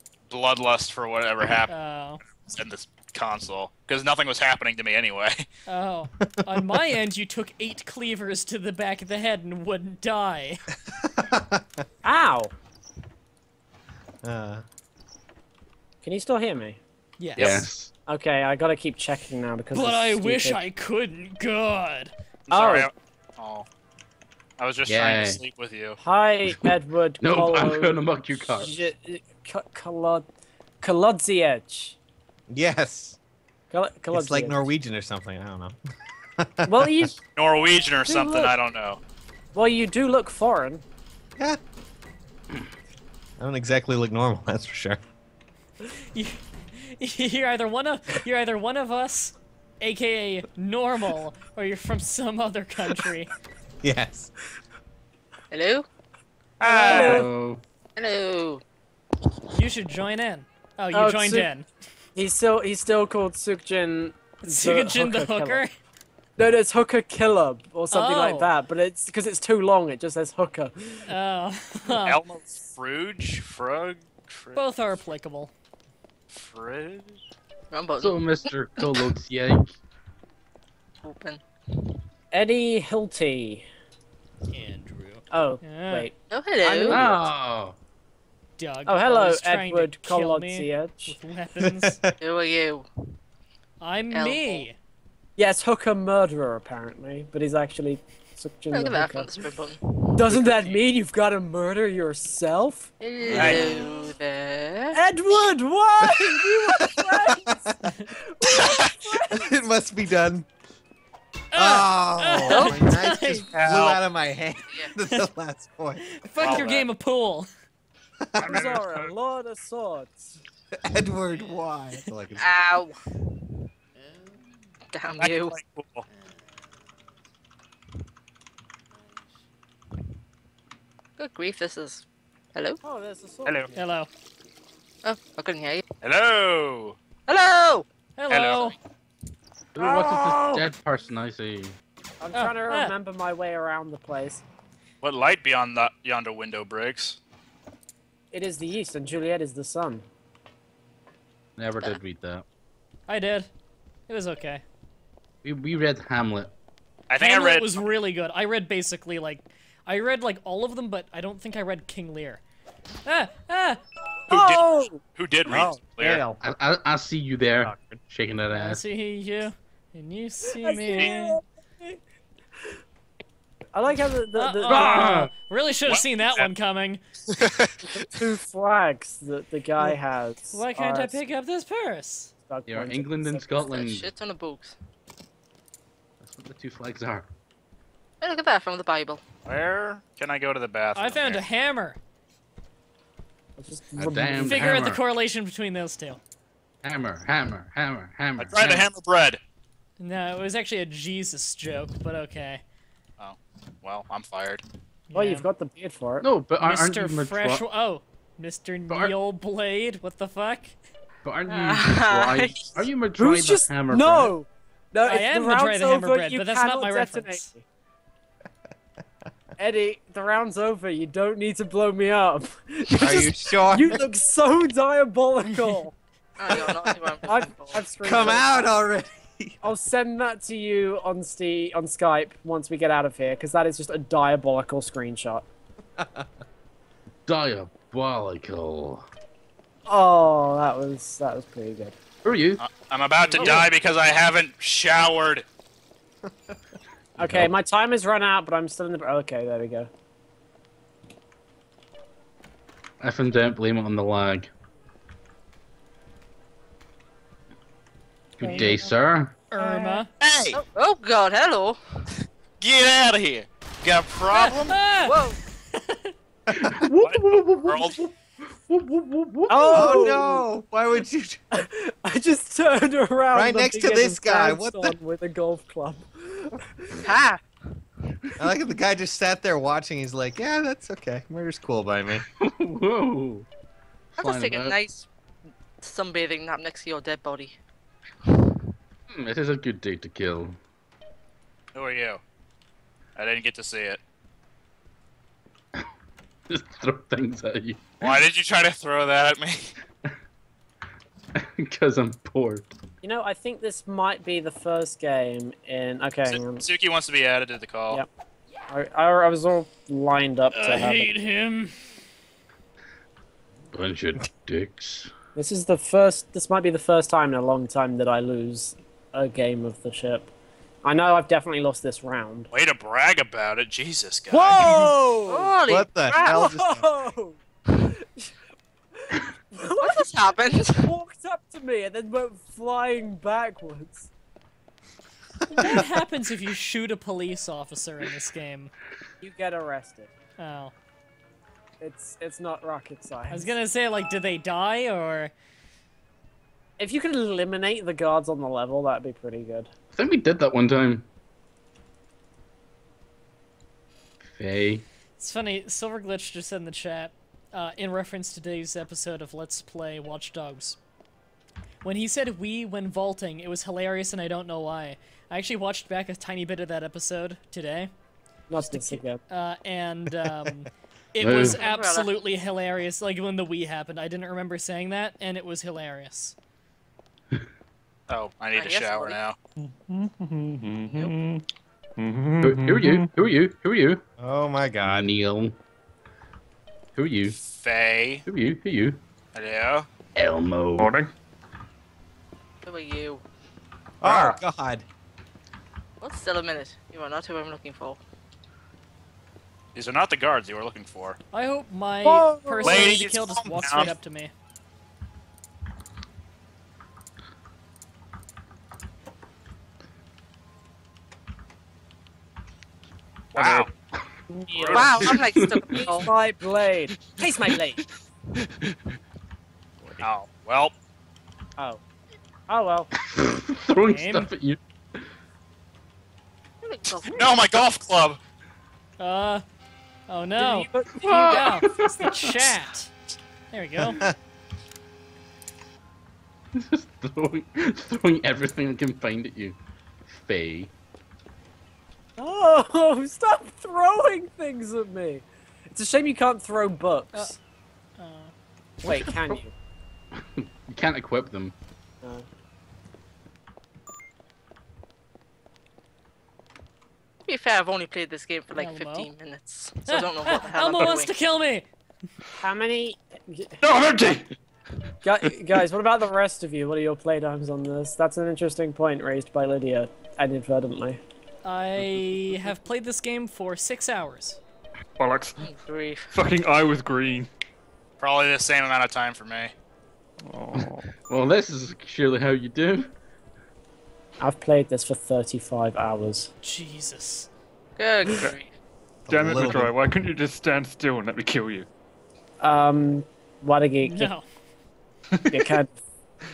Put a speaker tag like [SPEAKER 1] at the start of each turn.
[SPEAKER 1] bloodlust for whatever happened
[SPEAKER 2] Oh.
[SPEAKER 1] in this console because nothing was happening to me anyway.
[SPEAKER 2] Oh. On my end, you took eight cleavers to the back of the head and wouldn't die.
[SPEAKER 3] Ow!
[SPEAKER 4] Uh,
[SPEAKER 3] Can you still hear me?
[SPEAKER 2] Yes.
[SPEAKER 5] Yes.
[SPEAKER 3] Okay, I gotta keep checking now because.
[SPEAKER 2] But
[SPEAKER 3] it's
[SPEAKER 2] I wish. I couldn't. God.
[SPEAKER 1] I'm sorry.
[SPEAKER 3] Oh.
[SPEAKER 1] I, oh. I was just trying to sleep with you.
[SPEAKER 3] Hi, Edward.
[SPEAKER 5] No, I'm gonna muck you, car.
[SPEAKER 3] J- K- Kolod- Kolodziej.
[SPEAKER 4] yes.
[SPEAKER 3] Kol-
[SPEAKER 4] It's like Norwegian or something. I don't know.
[SPEAKER 3] Well, you
[SPEAKER 1] Norwegian or something,
[SPEAKER 3] look.
[SPEAKER 1] I don't know.
[SPEAKER 3] well you do look foreign.
[SPEAKER 4] Yeah. I don't exactly look normal, that's for sure.
[SPEAKER 2] You, you're either one of you're either one of us, aka normal, or you're from some other country.
[SPEAKER 4] Yes.
[SPEAKER 6] Hello?
[SPEAKER 5] Oh.
[SPEAKER 6] Hello?
[SPEAKER 2] You should join in. Oh, you
[SPEAKER 3] Oh,
[SPEAKER 2] joined
[SPEAKER 3] so-
[SPEAKER 2] in.
[SPEAKER 3] He's still he's still called Tsuukgin.
[SPEAKER 2] Tsuukgin the hooker.
[SPEAKER 3] Killer. No, there's Hooker Killer or something
[SPEAKER 2] Oh.
[SPEAKER 3] like that, but it's because it's too long. It just says Hooker.
[SPEAKER 2] Oh.
[SPEAKER 1] Elmo Fruge? Frug? Fr-
[SPEAKER 2] Both are applicable.
[SPEAKER 1] Fridge?
[SPEAKER 6] Wrong button.
[SPEAKER 5] So, Mr. Kolodziej.
[SPEAKER 6] Open.
[SPEAKER 3] Eddie Hilty.
[SPEAKER 2] Andrew.
[SPEAKER 3] Oh
[SPEAKER 2] Yeah.
[SPEAKER 3] wait.
[SPEAKER 6] Oh,
[SPEAKER 3] I
[SPEAKER 6] hello.
[SPEAKER 5] Oh.
[SPEAKER 2] Doug.
[SPEAKER 3] Oh hello,
[SPEAKER 2] always trying to
[SPEAKER 3] Edward
[SPEAKER 2] kill me
[SPEAKER 3] Kolodziej.
[SPEAKER 2] with weapons.
[SPEAKER 6] Who are you?
[SPEAKER 2] I'm
[SPEAKER 6] Elmo.
[SPEAKER 2] me.
[SPEAKER 3] Yes, Hooker murderer apparently, but he's actually Tsuukgin
[SPEAKER 6] Look
[SPEAKER 3] the
[SPEAKER 6] at that
[SPEAKER 3] Hooker.
[SPEAKER 6] from the sprint button.
[SPEAKER 3] Doesn't that mean you've got to murder yourself?
[SPEAKER 6] Hello there.
[SPEAKER 3] Edward, why? we were friends.
[SPEAKER 4] it must be done.
[SPEAKER 2] Ah!
[SPEAKER 4] Oh, my knife just flew
[SPEAKER 1] Ow.
[SPEAKER 4] out of my hand at the last point.
[SPEAKER 2] Fuck
[SPEAKER 1] Wow,
[SPEAKER 2] your
[SPEAKER 1] that-
[SPEAKER 2] game of pool.
[SPEAKER 3] Zora, Lord of Swords.
[SPEAKER 4] Edward, why? That's all I can say.
[SPEAKER 6] Ow. Damn
[SPEAKER 1] I
[SPEAKER 6] you.
[SPEAKER 1] like.
[SPEAKER 6] Good grief, this is. Hello?
[SPEAKER 3] Oh, there's a sword.
[SPEAKER 1] Hello.
[SPEAKER 2] Hello.
[SPEAKER 6] Oh, I couldn't hear you.
[SPEAKER 1] Hello.
[SPEAKER 6] Hello!
[SPEAKER 2] Hello.
[SPEAKER 5] Ooh, what is this dead person I see?
[SPEAKER 3] I'm
[SPEAKER 2] Oh,
[SPEAKER 3] trying to
[SPEAKER 2] ah.
[SPEAKER 3] remember my way around the place.
[SPEAKER 1] What light beyond that yonder window breaks?
[SPEAKER 3] It is the east, and Juliet is the sun.
[SPEAKER 5] Never did read that.
[SPEAKER 2] I did. It was okay.
[SPEAKER 5] We, we read Hamlet.
[SPEAKER 1] I think
[SPEAKER 2] Hamlet
[SPEAKER 1] I read.
[SPEAKER 2] was really good. I read basically like, I read like all of them, but I don't think I read King Lear. Ah, ah.
[SPEAKER 1] Who
[SPEAKER 3] oh!
[SPEAKER 1] did? Who did read?
[SPEAKER 3] Oh,
[SPEAKER 1] Lear?
[SPEAKER 3] Dale.
[SPEAKER 5] I, I, I see you there, shaking that
[SPEAKER 2] I
[SPEAKER 5] ass.
[SPEAKER 2] see you, and you see
[SPEAKER 3] I
[SPEAKER 2] me.
[SPEAKER 3] see I like how the, the, the,
[SPEAKER 2] Uh-oh. Really should have seen that one coming.
[SPEAKER 3] the two flags that the guy has.
[SPEAKER 2] Why can't I pick up this purse?
[SPEAKER 3] stuck
[SPEAKER 5] Yeah,
[SPEAKER 3] pointing
[SPEAKER 5] England and Scotland.
[SPEAKER 6] Shit ton of books.
[SPEAKER 5] That's what the two flags are.
[SPEAKER 6] Hey, look at that from the Bible.
[SPEAKER 1] Where can I go to the bathroom?
[SPEAKER 2] I found a hammer.
[SPEAKER 3] It's just
[SPEAKER 5] A damn
[SPEAKER 2] Figure out the correlation between those two.
[SPEAKER 5] Hammer, hammer, hammer, hammer.
[SPEAKER 1] I tried to hammer bread.
[SPEAKER 2] No, it was actually a Jesus joke, but okay.
[SPEAKER 1] Oh, well, I'm fired.
[SPEAKER 3] Well,
[SPEAKER 2] Yeah.
[SPEAKER 3] you've got the beard for it.
[SPEAKER 5] No, but aren't, oh, aren't you
[SPEAKER 2] Mr. Fresh. Oh, Mr.
[SPEAKER 5] But
[SPEAKER 2] Neil Blade. What the fuck?
[SPEAKER 5] But aren't you dry? Are you mature?
[SPEAKER 3] Who's just
[SPEAKER 5] hammer?
[SPEAKER 3] no? No,
[SPEAKER 2] I
[SPEAKER 3] if
[SPEAKER 2] am
[SPEAKER 3] the
[SPEAKER 2] the
[SPEAKER 3] round's
[SPEAKER 2] Dry the Hammer
[SPEAKER 3] over,
[SPEAKER 2] Bread, but that's not my
[SPEAKER 3] detonate
[SPEAKER 2] reference.
[SPEAKER 3] Eddie, the round's over. You don't need to blow me up. You
[SPEAKER 4] Are you
[SPEAKER 3] just-
[SPEAKER 4] sure?
[SPEAKER 3] You look so diabolical.
[SPEAKER 6] Oh, you're not who I'm
[SPEAKER 3] I've. I've
[SPEAKER 4] Come
[SPEAKER 3] it.
[SPEAKER 4] out already.
[SPEAKER 3] I'll send that to you on Ste on Skype once we get out of here, because that is just a diabolical screenshot.
[SPEAKER 5] Diabolical.
[SPEAKER 3] Oh, that was that was pretty good.
[SPEAKER 5] Who are you?
[SPEAKER 1] I- I'm about to oh. die because I haven't showered.
[SPEAKER 3] Okay, my time has run out, but I'm still in the. Okay, there we go.
[SPEAKER 5] F and don't blame it on the lag. Good day, sir.
[SPEAKER 2] Irma.
[SPEAKER 1] Hey,
[SPEAKER 6] Oh, oh god, hello!
[SPEAKER 1] get out of here. Got a problem?
[SPEAKER 6] Whoa!
[SPEAKER 1] World?
[SPEAKER 4] Oh no! Why would you?
[SPEAKER 3] I just turned around.
[SPEAKER 4] Right next to this guy, what the-
[SPEAKER 3] grandson With a golf club.
[SPEAKER 6] Ha!
[SPEAKER 4] I like how the guy just sat there watching. He's like, "Yeah, that's okay. Murder's cool by me."
[SPEAKER 5] Whoa.
[SPEAKER 6] I'll just take a
[SPEAKER 5] about.
[SPEAKER 6] nice sunbathing nap next to your dead body.
[SPEAKER 5] Hmm, It is a good day to kill.
[SPEAKER 1] Who are you? I didn't get to see it.
[SPEAKER 5] Just throw things at you.
[SPEAKER 1] Why did you try to throw that at me?
[SPEAKER 5] Because I'm bored.
[SPEAKER 3] You know, I think this might be the first game in. Okay, hang on.
[SPEAKER 1] Um, Suki wants to be added to the call.
[SPEAKER 3] Yep. I, I, I was all lined up to
[SPEAKER 2] I
[SPEAKER 3] have
[SPEAKER 2] hate
[SPEAKER 3] it.
[SPEAKER 2] him.
[SPEAKER 5] Bunch of dicks.
[SPEAKER 3] This is the first. This might be the first time in a long time that I lose a game of the ship. I know I've definitely lost this round.
[SPEAKER 1] Way to brag about it, Jesus, guy.
[SPEAKER 3] Whoa!
[SPEAKER 4] What the
[SPEAKER 6] crap!
[SPEAKER 4] hell? Just...
[SPEAKER 3] Whoa!
[SPEAKER 6] What just happened?
[SPEAKER 3] Walked up to me and then went flying backwards.
[SPEAKER 2] What happens if you shoot a police officer in this game?
[SPEAKER 3] You get arrested.
[SPEAKER 2] Oh,
[SPEAKER 3] It's it's not rocket science.
[SPEAKER 2] I was gonna say like, do they die or?
[SPEAKER 3] If you could eliminate the guards on the level, that'd be pretty good.
[SPEAKER 5] I think we did that one time. Faye.
[SPEAKER 2] It's funny. Silver Glitch just said in the chat, uh, in reference to today's episode of Let's Play Watch Dogs. When he said "we" when vaulting, it was hilarious, and I don't know why. I actually watched back a tiny bit of that episode today,
[SPEAKER 3] Not
[SPEAKER 2] to
[SPEAKER 3] this
[SPEAKER 2] keep-
[SPEAKER 3] again.
[SPEAKER 2] uh, and um, it
[SPEAKER 5] No.
[SPEAKER 2] was absolutely hilarious. Like when the "we" happened, I didn't remember saying that, and it was hilarious.
[SPEAKER 1] Oh, I need
[SPEAKER 6] Uh,
[SPEAKER 1] to shower
[SPEAKER 6] buddy.
[SPEAKER 1] now.
[SPEAKER 5] Who, who are you? Who are you? Who are you?
[SPEAKER 4] Oh my God.
[SPEAKER 5] Neil. Who are you?
[SPEAKER 1] Faye.
[SPEAKER 5] Who are you? Who are you?
[SPEAKER 1] Hello.
[SPEAKER 5] Elmo. Morning.
[SPEAKER 6] Who are you? Ah.
[SPEAKER 4] Oh God.
[SPEAKER 6] Well, still a minute. You are not who I'm looking for.
[SPEAKER 1] These are not the guards you were looking for.
[SPEAKER 2] I hope my
[SPEAKER 3] Whoa!
[SPEAKER 2] person I need to kill just walks
[SPEAKER 1] down.
[SPEAKER 2] straight up to me.
[SPEAKER 1] Wow.
[SPEAKER 6] Wow, I'm like stuck in.
[SPEAKER 3] My blade. Taste my blade.
[SPEAKER 1] Oh, well.
[SPEAKER 3] Oh. Oh well.
[SPEAKER 5] Throwing
[SPEAKER 2] Game.
[SPEAKER 5] stuff at you.
[SPEAKER 1] No, my golf club.
[SPEAKER 2] Uh, oh no.
[SPEAKER 3] Did you- did you-
[SPEAKER 2] No, it's the chat. There we go.
[SPEAKER 5] Just throwing, throwing everything I can find at you. Faye.
[SPEAKER 3] Oh, stop throwing things at me. It's a shame you can't throw books.
[SPEAKER 2] Uh,
[SPEAKER 3] Wait, can you?
[SPEAKER 5] You can't equip them.
[SPEAKER 3] No.
[SPEAKER 6] To be fair, I've only played this game for like
[SPEAKER 2] Elmo?
[SPEAKER 6] 15 minutes, so I don't know what the hell
[SPEAKER 2] Elmo
[SPEAKER 6] I'm
[SPEAKER 2] wants
[SPEAKER 6] doing.
[SPEAKER 2] to kill me.
[SPEAKER 3] How many?
[SPEAKER 5] No, I'm empty!
[SPEAKER 3] Gu- Guys, what about the rest of you? What are your playtimes on this? That's an interesting point raised by Lydia, inadvertently.
[SPEAKER 2] I have played this game for six hours.
[SPEAKER 7] Bollocks.
[SPEAKER 6] Grief.
[SPEAKER 7] Fucking eye with green.
[SPEAKER 1] Probably the same amount of time for me.
[SPEAKER 7] Oh.
[SPEAKER 5] Well, this is surely how you do.
[SPEAKER 3] I've played this for 35 hours.
[SPEAKER 2] Jesus.
[SPEAKER 6] Good grief.
[SPEAKER 7] Damn it,
[SPEAKER 4] little
[SPEAKER 7] Madry,
[SPEAKER 4] bit.
[SPEAKER 7] why couldn't you just stand still and let me kill you?
[SPEAKER 3] Um, Whattageek.
[SPEAKER 2] No.
[SPEAKER 3] You can.